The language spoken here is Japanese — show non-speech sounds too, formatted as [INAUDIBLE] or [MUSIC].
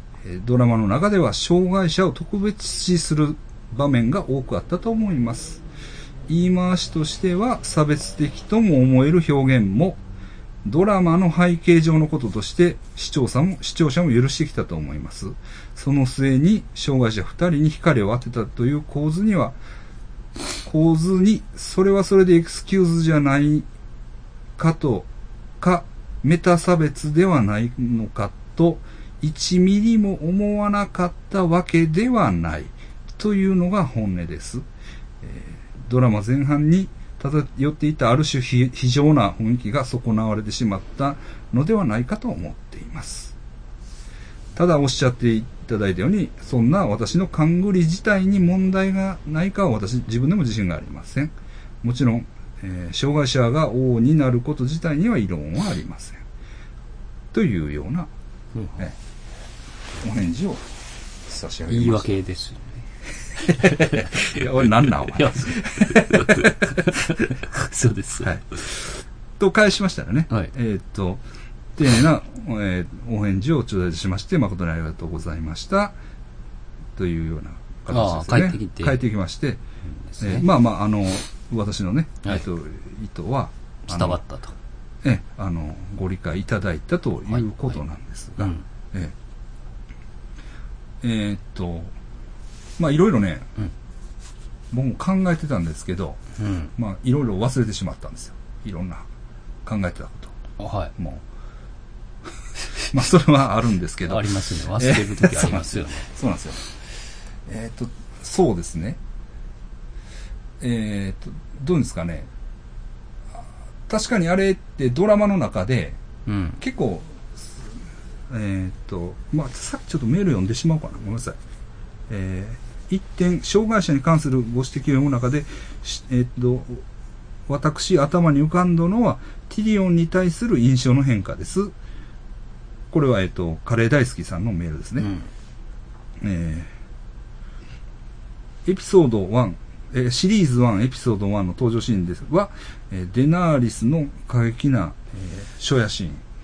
えードラマの中では障害者を特別視する場面が多くあったと思います。言い回しとしては差別的とも思える表現もドラマの背景上のこととして視聴者も視聴者も許してきたと思いますその末に障害者2人に光を当てたという構図には構図にそれはそれでエクスキューズじゃないかとかメタ差別ではないのかと1ミリも思わなかったわけではないというのが本音ですドラマ前半に漂っていたある種非非常な雰囲気が損なわれてしまったのではないかと思っています。ただおっしゃっていただいたように、そんな私の勘ぐり自体に問題がないかは私自分でも自信がありません。もちろん、えー障害者が王になること自体には異論はありません。というようなうんお返事を差し上言げいました。訳ですよね。いや、俺なんなんお前いや、そう [LAUGHS] そうです。はい。と返しましたらね、はいえーっと、丁寧な、えーお返事を頂戴しまして、誠にありがとうございました。というような形ですね。ああ帰ってきて帰ってきまして、ですえねーまあまあ、あの、私のね、はえーいっと意図は、あ伝のわったと。ええあの、ご理解いただいたということなんですが、うんえええーっと、まあ、いろいろね、うん僕も考えてたんですけど、うん。まあ、いろいろ忘れてしまったんですよ。いろんな考えてたこと。はい。 [LAUGHS] もう。まあ、それはあるんですけど。ありますね。忘れるときありますよ [LAUGHS] ね。そうなんですよ。えっ、と、そうですね。えっ、と、どうですかね。あ確かにあれってドラマの中で、うん。結構、えっ、と、まあ、さっきちょっとメール読んでしまおうかな。ごめんなさい。えー一点、障害者に関するご指摘を読む中で、しえっ、と、私、頭に浮かんだのは、ティリオンに対する印象の変化です。これは、えっ、と、カレー大好きさんのメールですね。うん。えーエピソード1、えーシリーズ1エピソード1の登場シーンですは、えーデナーリスの過激な、えー初夜シーン、